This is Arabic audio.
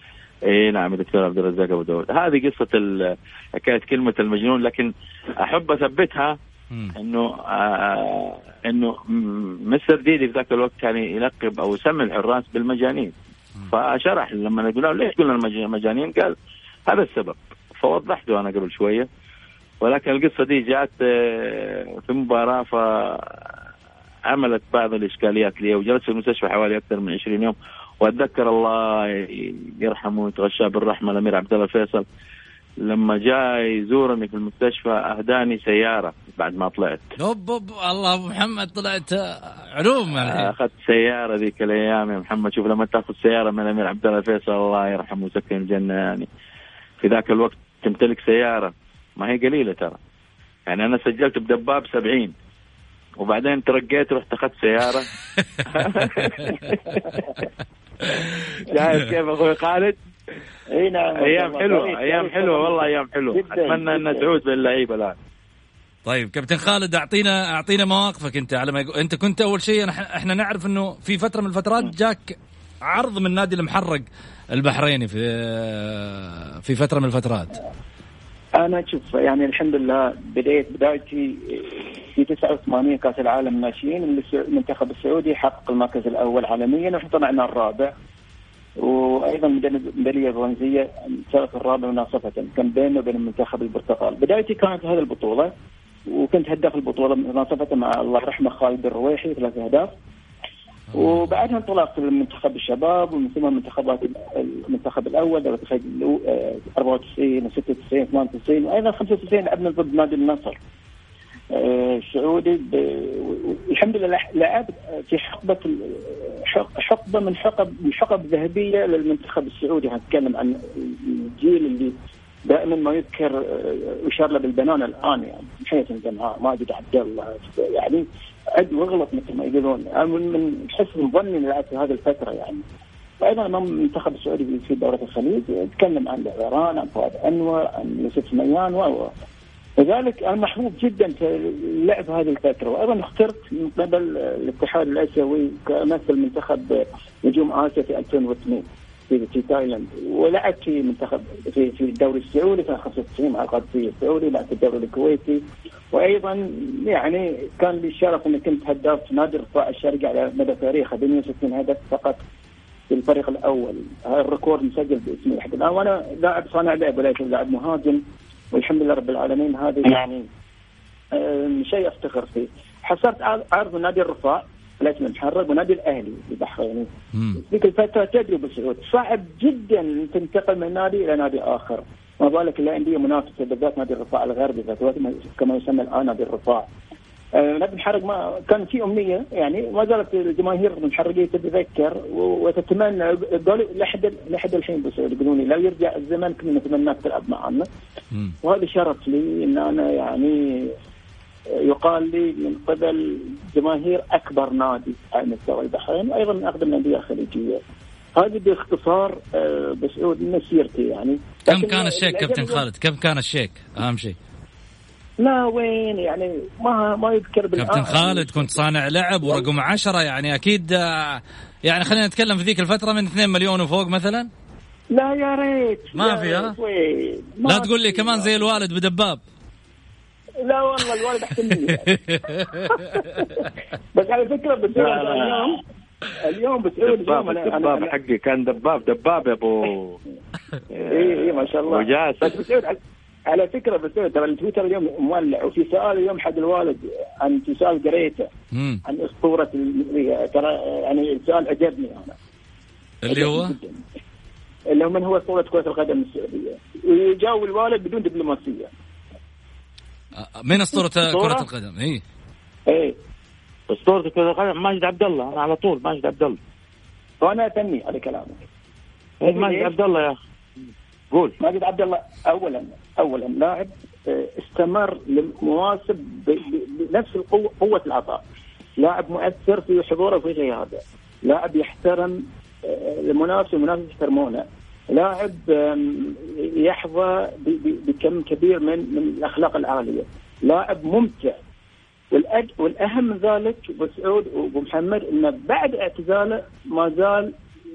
اي نعم دكتور عبد الرزاق أبو داود. هذه قصة حكايه كلمة المجنون لكن أحب أثبتها إنه آه إنه مستر ديدي في ذاك الوقت كان يلقب أو يسمي الحراس بالمجانين. فشرح لما نقول له ليش قلنا مجانين؟ قال هذا السبب. فوضحته أنا قبل شوية. ولكن القصة دي جات آه، في مباراة ف عملت بعض الإشكاليات لي وجلست في المستشفى حوالي أكثر من 20 يوم. وأتذكر الله يرحمه ويتغشاه بالرحمة الأمير عبد الله الفيصل لما جاء يزورني في المستشفى أهداني سيارة بعد ما طلعت. أوب أوب الله أبو محمد طلعت علوم أخذت سيارة ذيك الأيام يا محمد شوف لما تأخذ سيارة من الأمير عبد الله الفيصل الله يرحمه ويسكن الجنة يعني. في ذاك الوقت تمتلك سيارة ما هي قليلة ترى. يعني أنا سجلت بدباب 70 وبعدين ترقيت رحت أخذت سيارة. شايف كيف أخوي خالد؟ إي نعم أيام حلوة أيام حلوة والله أيام حلوة. أتمنى أن تعود باللعيبه الآن. طيب كابتن خالد اعطينا أعطينا مواقفك أنت على ما يقول أنت كنت أول شيء إحنا نعرف إنه في فترة من الفترات جاك عرض من نادي المحرق البحريني في في فترة من الفترات. أنا شوف يعني الحمد لله بديت بدايتي في 89 كأس العالم ناشئين المنتخب السعودي حقق المركز الأول عالميا وإحنا طلعنا الرابع. وأيضا ميدالية برونزية صارت الرابع مناصفة كان بينه وبين المنتخب البرتقال. بدايتي كانت هذه البطولة وكنت هداف البطولة مناصفة مع الله يرحمه خالد الرويحي ثلاث أهداف. وبعدها انطلقت للمنتخب الشباب ومن ثم المنتخبات المنتخب الأول دوري 94 و 96 98 وأيضا 95 لعبنا ضد نادي النصر السعودي. الحمد لله لعب في حقبة حقبة من حقب من حقب ذهبية للمنتخب السعودي. هنتكلم عن الجيل اللي دائما ما يذكر يشار له بالبنان الآن يعني. حسن جمعاء ماجد عبد الله يعني عد واغلط مثل ما يقولون. أنا من حسن ظني لعب في هذه الفترة يعني. وأيضا امام المنتخب السعودي في دورة الخليج يتكلم عن العيران عن فؤاد أنور عن يوسف ميان و لذلك أنا محبوب جدا في اللعب هذه الفترة. وأيضا اخترت من قبل الاتحاد الآسيوي كمثل منتخب نجوم آسيا في 2002 في في تايلاند. ولعبت في منتخب في في الدوري السعودي في 95 مع القادسية السعودي لعبت في الدوري الكويتي. وأيضا يعني كان لي الشرف اني كنت هداف نادي الرفاع الشرقي على مدى تاريخه ب 160 هدف فقط في الفريق الأول. هذا الريكورد مسجل باسمي لحد الآن وأنا لاعب صانع لعب وليس لاعب مهاجم والحمد لله رب العالمين. هذا يعني شيء أفتخر فيه. حصلت عرض من نادي الرفاع. ليس المحرق ونادي الأهلي البحريني ذيك الفترة تدري بالسعود صعب جدا تنتقل من نادي إلى نادي آخر. ما بالك الانديه منافسة بالذات نادي الرفاع الغربي كما يسمى الآن نادي الرفاع. آه نادي المحرق ما كان في أمنية يعني ما زالت الجماهير المحرقيه تتذكر وتتمنى لحد لحد الحين بالسعود يقولون لو يرجع الزمن كنا نتمناك تلعب معنا وهذا شرف لي إن أنا يعني يقال لي من قبل جماهير أكبر نادي على مستوى البحرين وأيضا من أقدم الانديه الخليجيه. هذه باختصار بسعود مسيرتي يعني كم كان الشيك كابتن خالد؟ كم كان الشيك؟ أهم شيء. لا وين يعني ما ما يذكر بالآن كابتن خالد كنت صانع لعب ورقم عشرة يعني أكيد يعني خلينا نتكلم في ذيك الفترة من 2 مليون وفوق مثلا لا يا ريت ما في ها؟ لا تقول لي كمان زي الوالد بدباب لا والله الوالد أحسن مني. بس على فكرة بتقول اليوم اليوم بتقول دباب الدباب حقي كان دباب دباب يا أبو. اي اي ما شاء الله. وجاس بس على فكرة بس ترى التويتر اليوم مولع وفي سؤال اليوم حق الوالد عن سؤال قريته. عن أسطورة ترى يعني السؤال عجبني أنا. اللي هو؟ اللي هو من هو أسطورة كرة القدم السعودية؟ ويجاوب الوالد بدون دبلوماسية. من أسطورة كرة القدم؟ اي إيه. أسطورة كرة القدم ماجد عبد الله أنا على طول ماجد عبد الله. وأنا اثني على كلامك. ماجد عبد الله يا أخي. قول. ماجد عبد الله اولا اولا لاعب استمر لمواسم بنفس القوة قوة العطاء. لاعب مؤثر في حضوره وفي غيابه. لاعب يحترم المنافس والمنافس يحترمونه. لاعب يحظى بكم كبير من من الأخلاق العالية. لاعب ممتع. والأهم من ذلك ابو سعود وابو محمد انه بعد اعتزاله ما زال